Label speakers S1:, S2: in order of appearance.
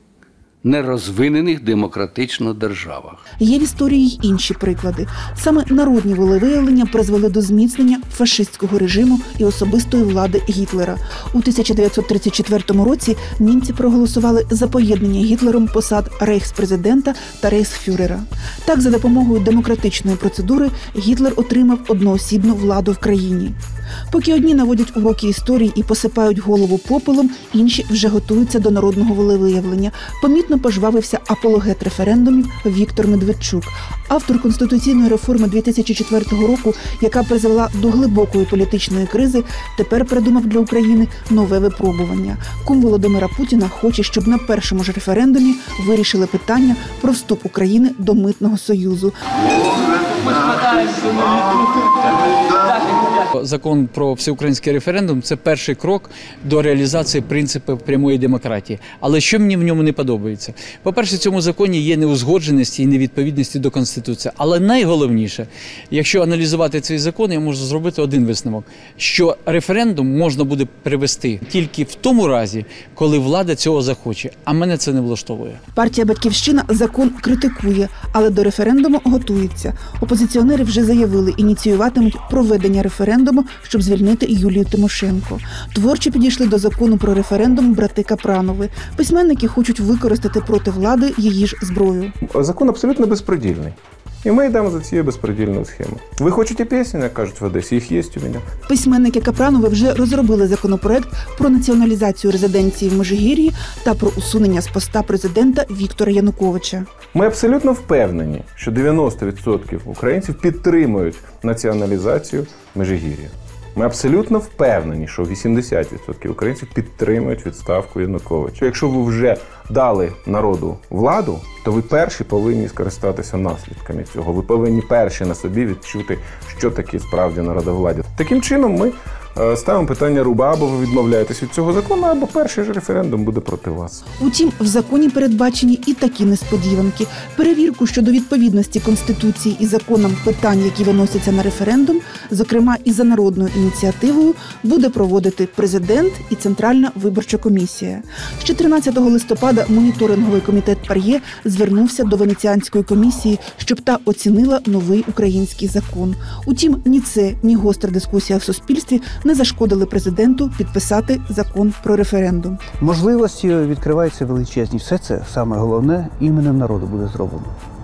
S1: нерозвинених демократично державах.
S2: Є в історії й інші приклади. Саме народні волевиявлення призвели до зміцнення фашистського режиму і особистої влади Гітлера. У 1934 році німці проголосували за поєднання Гітлером посад рейхспрезидента та рейхсфюрера. Так, за допомогою демократичної процедури Гітлер отримав одноосібну владу в країні. Поки одні наводять уроки історії і посипають голову попелом, інші вже готуються до народного волевиявлення. Помітно пожвавився апологет референдумів Віктор Медведчук, автор конституційної реформи 2004 року, яка призвела до глибокої політичної кризи. Тепер придумав для України нове випробування. Кум Володимира Путіна хоче, щоб на першому ж референдумі вирішили питання про вступ України до митного союзу.
S3: Закон про всеукраїнський референдум це перший крок до реалізації принципів прямої демократії. Але що мені в ньому не подобається? По-перше, в цьому законі є неузгодженості і невідповідності до Конституції. Але найголовніше, якщо аналізувати цей закон, я можу зробити один висновок: що референдум можна буде привести тільки в тому разі, коли влада цього захоче. А мене це не влаштовує.
S2: Партія Батьківщина закон критикує, але до референдуму готується. Опозиціонери вже заявили, ініціюватимуть проведення референдуму, щоб звільнити Юлію Тимошенко. Творчі підійшли до закону про референдум брати Капранови. Письменники хочуть використати проти влади її ж зброю.
S4: Закон абсолютно безпредельний. І ми йдемо за цією безпредельною схемою. Ви хочете пісень, як кажуть в Одесі, їх є у мене.
S2: Письменники Капранови вже розробили законопроект про націоналізацію резиденції в Межигір'ї та про усунення з поста президента Віктора Януковича.
S4: Ми абсолютно впевнені, що 90% українців підтримують націоналізацію Межигір'я. Ми абсолютно впевнені, що 80% українців підтримують відставку Януковича. Якщо ви вже дали народу владу, то ви перші повинні скористатися наслідками цього. Ви повинні перші на собі відчути, що таке справді народовладдя. Таким чином, ми ставимо питання руба, або ви відмовляєтесь від цього закону, або перший ж референдум буде проти вас.
S2: Утім, в законі передбачені і такі несподіванки. Перевірку щодо відповідності конституції і законам питань, які виносяться на референдум, зокрема і за народною ініціативою, буде проводити президент і Центральна виборча комісія. Ще 13 листопада моніторинговий комітет Пар'є звернувся до венеціанської комісії, щоб та оцінила новий український закон. Утім, ні це, ні гостра дискусія в суспільстві не зашкодили президенту підписати закон про референдум.
S5: Можливості відкриваються величезні. Все це саме головне іменем народу буде зроблено.